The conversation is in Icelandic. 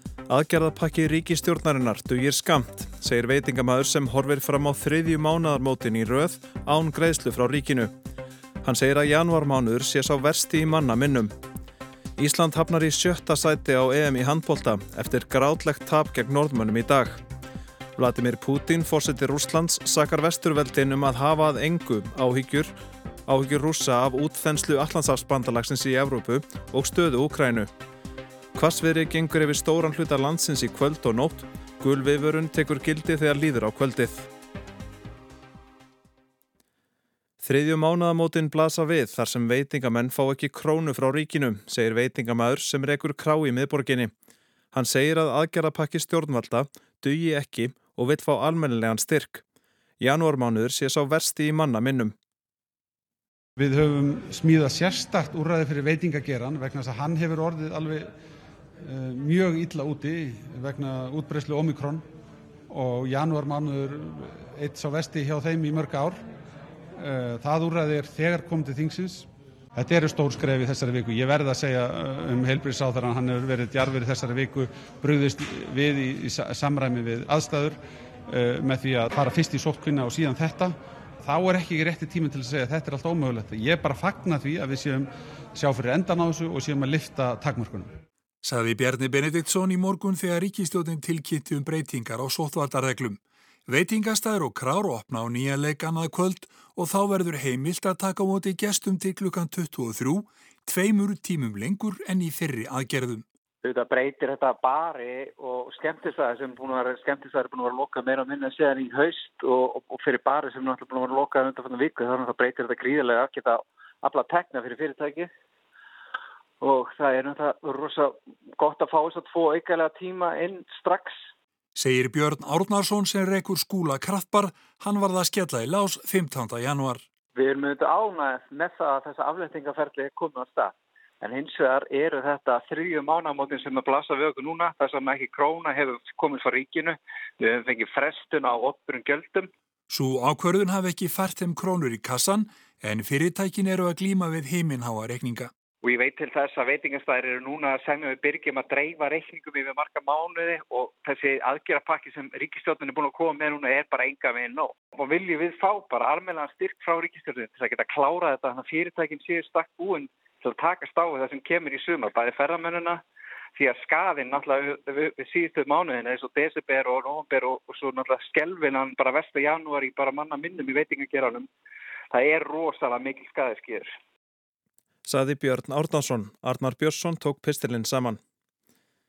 Aðgerðapakki ríkistjórnarinnar dugir skamt, segir veitingamaður sem horfir fram á þriðju mánadarmótin í röð án greiðslu frá ríkinu. Hann segir að januarmánuður sé sá versti í manna minnum. Ísland hafnar í sjötta sæti á EM í handbólta eftir grátlegt tap gegn norðmönnum í dag. Vladimir Putin, fórseti Rúslands, sakar vesturveldin um að hafa að engu áhyggjur áhyggjur rúsa af útþenslu allansafsbandalagsins í Evrópu og stöðu Úkrænu. Hvassveri gengur yfir stóran hluta landsins í kvöld og nótt, gulvifurun tekur gildi þegar líður á kvöldið. Þriðju mánaðamótin blasa við þar sem veitingamenn fá ekki krónu frá ríkinu, segir veitingamæður sem rekur krá í miðborginni. Hann segir að aðgerðapakki stjórnvalda dugi ekki og vill fá almennilegan styrk. Janúarmánuður sé sá versti í manna minnum. Við höfum smíðað sérstart úrræði fyrir veitingageran vegna þess að hann hefur orðið alveg uh, mjög illa úti vegna útbreyslu Omikron og janúarmánuður eitt sá vesti hjá þeim í mörg ár. Uh, það úrræði er þegar komið til þingsins. Þetta eru stór skref í þessari viku. Ég verði að segja um heilbríðsáþarann, hann hefur verið djarfur í þessari viku, brúðist við í, í samræmi við aðstæður uh, með því að fara fyrst í sótkvinna og síðan þetta þá er ekki rétti tíminn til að segja að þetta er allt ómögulegt. Ég bara að fagna því að við séum sjá fyrir endan á þessu og séum að lifta takmörkunum. Saði Bjarni Benediktsson í morgun þegar ríkistjóðin tilkynnti um breytingar á sóttvartarreglum. Veitingastæður og krár opna á nýja leikannað kvöld og þá verður heimilt að taka móti gestum til klukkan 23, tveimur tímum lengur enn í fyrri aðgerðum auðvitað breytir þetta bari og skemmtisvæði sem búin að vera skemmtisvæði er búin að vera lokað meira og minna séðan í haust og, og, og fyrir bari sem náttúrulega búin að vera lokað undan fannu viku þannig að það breytir þetta gríðilega að geta alla tekna fyrir fyrirtæki og það er náttúrulega rosa gott að fá þess að tvo aukalega tíma inn strax. Segir Björn Árnarsson sem rekur skúla kraftbar, hann var það skella í lás 15. januar. Við erum auðvitað ánæð með það að þessa aflettingaferli er komið á stað. En hins vegar eru þetta þrjú mánamótin sem er blasað við okkur núna þar sem ekki króna hefur komið frá ríkinu. Við hefum fengið frestun á oppurum göldum. Svo ákverðun hafi ekki fært þeim krónur í kassan en fyrirtækin eru að glíma við heiminháa reikninga. Og ég veit til þess að veitingastæðir eru núna að semja við byrgjum að dreifa reikningum yfir marga mánuði og þessi aðgerapakki sem ríkistjórnun er búin að koma með núna er bara enga veginn nóg. Og viljum við fá bara almeinlega styrk frá ríkistjórnun til að geta klára þetta þannig að fyrirtækin séu stakk búin til að takast á það sem kemur í sumar, bæði ferðamennuna, því að skadinn náttúrulega við, síðustu mánuðin eins og desember og november og, og svo náttúrulega skelvinan bara vesta janúari bara manna minnum í veitingageranum, það er rosalega mikil skadiðskýður. Saði Björn Árnarsson, Arnar Björnsson tók pistilinn saman.